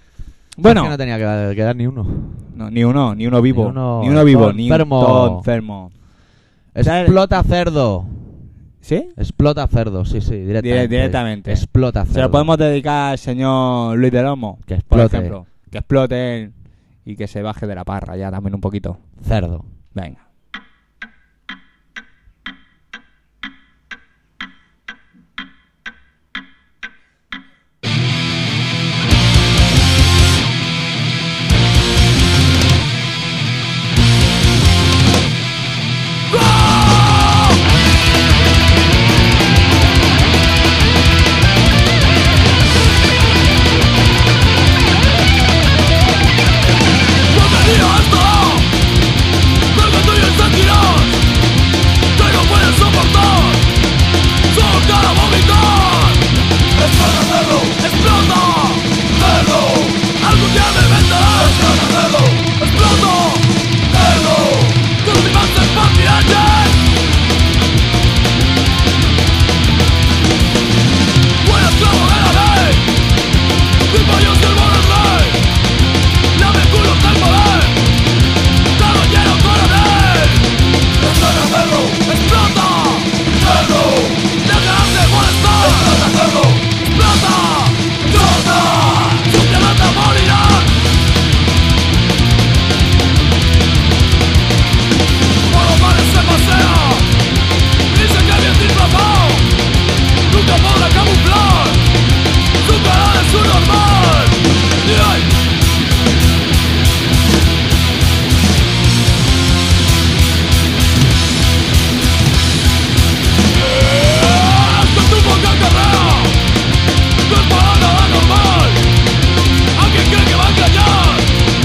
Es que Bueno, no tenía que dar, que dar ni uno. no, ni uno, ni uno vivo. Ni Ni uno, uno- vivo, todo ni enfermo. todo enfermo. ¿Sabes? Explota cerdo. ¿Sí? Explota cerdo, sí, sí, directamente. Dire- directamente. Explota cerdo. Se lo podemos dedicar al señor Luis de Lomo. Que Por explote. ejemplo. Que explote él. Y que se baje de la parra ya también un poquito. Cerdo. Venga. ¡No te digo esto! ¡Vengo tú y el sentirás! ¡Que no puedes soportar! ¡Solo quiero vomitar! ¡Explota, cerdo! ¡Explota! ¡Cerdo! ¡Algún día me venderás! ¡Explota, cerdo! ¡Explota! ¡Cerdo! ¡Tus imágenes patriarcas! ¡Buen esclavo de la ley! ¡Vivo yo sirvo del rey! ¡Dame el culo del poder! ¡Todo lleno coronel! ¡Explota, cerdo! ¡Explota! ¡Cerdo! ¡Dejarás de molestar! ¡Explota, cerdo! ¡Explota! ¡Explota! ¡Simplemente morirás! Por los mares se pasea Dice que bien disfrazado Nunca podrá camuflar Su cara de su normal Y ahí Esto es tu boca carrera No es para nada normal Alguien cree que va a engañar